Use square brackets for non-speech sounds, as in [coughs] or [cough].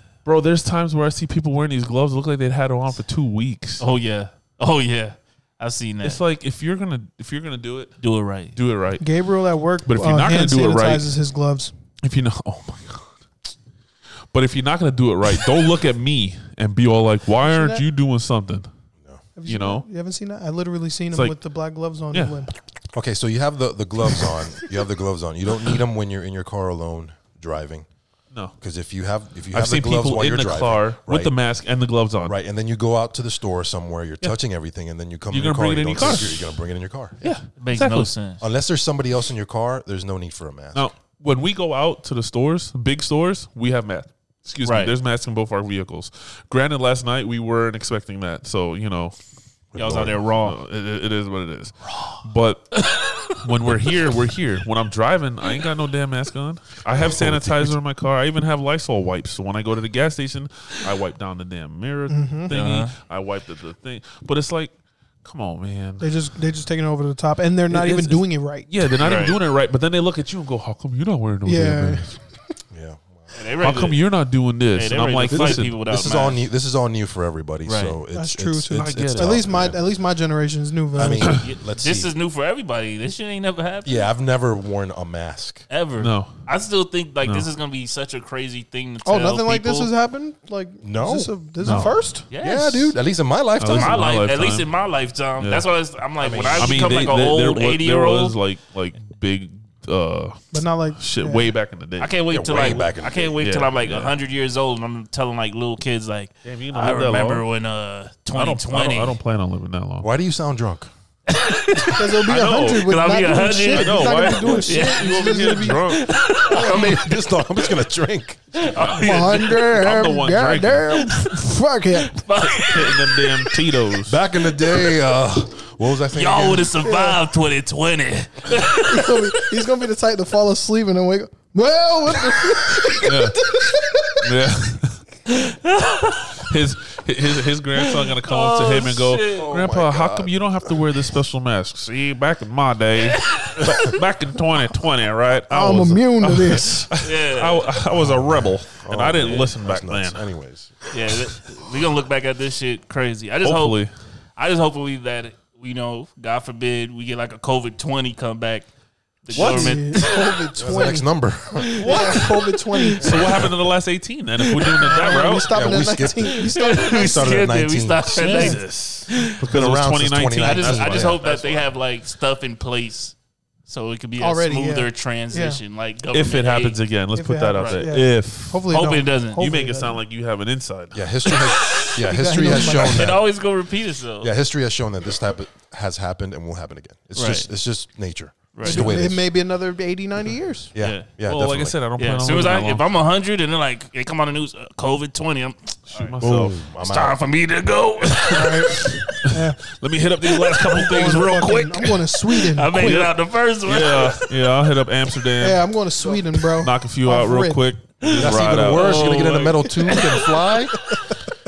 Bro, there's times where I see people wearing these gloves look like they'd had them on for two weeks. Oh yeah. Oh yeah. I've seen that. It's like if you're gonna if you're gonna do it, do it right. do it right. Gabriel at work. But if you're uh, not gonna hand do it right- sanitizes his gloves. If you know, [laughs] oh my god. But if you're not gonna do it right, don't look at me and be all like, "Why aren't you doing something?" Have You seen know? that? you haven't seen that. I literally seen him like- with the black gloves on. Yeah. He went, Okay, so you have the, the gloves on. You have the gloves on. You don't need them when you're in your car alone driving. No, Because if you have if you have I've the seen gloves people while in you're the driving, car with right, the mask and the gloves on. right, and then you go out to the store somewhere, you're touching everything, and then you come You're in your gonna car. bring it you in your don't take car. Your, you're gonna bring it in your car. Yeah, It makes exactly. no sense. Unless there's somebody else in your car, there's no need for a mask. Now, when we go out to the stores, big stores, we have masks. Excuse me, Right. there's masks in both our vehicles. Granted, last night we weren't expecting that, so you know, Y'all was out there raw. Oh, it, it- it is what it is. But [laughs] when we're here, we're here. When I'm driving, I ain't got no damn mask on. [laughs] I Oh, have sanitizer in my car. I even have Lysol wipes. So when I go to the gas station, I wipe down the damn mirror Mm-hmm. thingy. Uh-huh. I wipe the, the thing. But it's like, come on, man. they just they just taking it over the top, and they're not It is- even doing it right. yeah, they're not Right. even doing it right. But then they look at you and go, "How come you're not wearing no Yeah. damn mask?" [laughs] Yeah. They How ready come to- you're not doing this? Hey, they and I'm ready like, to fight listen, people without This is all masks. new. This is all new for everybody. So it's, That's true, It's, too. it's, I get it's it. At tough, least my man. at least my generation is new. I I mean, [coughs] Yeah, let's this see. is new for everybody. This shit ain't never happened. yeah, I've never worn a mask. Ever. No. I still think like this is gonna be such a crazy thing to oh, tell nothing like this people. has happened. Like No. is this a, this No. a first. Yes. Yeah, dude. At least in my lifetime. least My in my life, at lifetime. least in my lifetime. That's why I was- I'm like, when I, I mean, become they, like an they- there old was- there eighty year was old, like like big uh, but not like shit yeah. way back in the day. I can't wait Yeah, till way like back in I the can't day. wait till Yeah, I'm like yeah. hundred years old and I'm telling like little kids like Damn, you don't I live that remember long. when uh I twenty don't, I don't. twenty. I don't plan on living that long. Why do you sound drunk? Because it'll be a hundred [laughs] with I'll not be doing 100. shit. I He's know, not why? gonna be doing shit. [laughs] Yeah, you over [laughs] here drunk. [laughs] I made it this long. I'm just gonna drink. Hundred. I'm the one drinking. goddamn. Fuck it. [laughs] hitting them damn Tito's. Back in the day, uh, what was I saying? Y'all again? would have survived twenty twenty. He's gonna, be, he's gonna be the type to fall asleep and then wake up. Well, what the, Yeah. yeah. his, his his grandson gonna come up to him and go, Oh, Oh shit. Grandpa, how come you don't have to wear this special mask? See, back in my day, ba- back in 2020, right? I I'm was immune [laughs] to this. Oh, Yeah, I, I was a rebel and I didn't listen back That's nuts. then. Anyways, yeah. th- We gonna look back at this shit crazy. I just Hopefully, hope. I just hopefully that you know, God forbid, we get like a COVID twenty comeback. The What? government. COVID that's the twenty. next number. [laughs] What? COVID twenty. so what happened to the last 18? Then if we're doing it that We route, stopping Yeah, we at skipped it. nineteen. We stopped [laughs] We at 19. started skipped at it. We 19. stopped at 19. Jesus. because it was around since 2019. 2019. I just, I That's just why. hope that they have like stuff in place so it could be a Already, yeah. smoother transition. Like if it government happens aid. again, let's If it put that out happens, there. yeah. If Hopefully, Hopefully don't. it doesn't. You Hopefully you make it doesn't. sound like you have an inside. Yeah, history has. Yeah, history he has knows my shown [laughs] name. it that. always gonna repeat itself. Yeah, history has shown that this type of, has happened and will happen again. It's Right. just it's just nature. Right. It's Right. the way it It is. may be another 80, 90 years. Yeah, yeah. Yeah. well, definitely. like I said, I don't Yeah, plan as on soon as living I, that long. if I'm hundred and then like they come on the news, uh, COVID twenty, I'm it's shoot Boom, myself. I'm time out. for me to go. [laughs] Let me hit up these last [laughs] couple things I'm real going- quick. I'm going to [laughs] Sweden. I made it out the first one. [laughs] Yeah, yeah. I'll hit up Amsterdam, Yeah, I'm going to Sweden, [laughs] bro. knock a few Off out real rip. quick. That's ride even out. worse. You're gonna get in Oh, a metal tube and fly.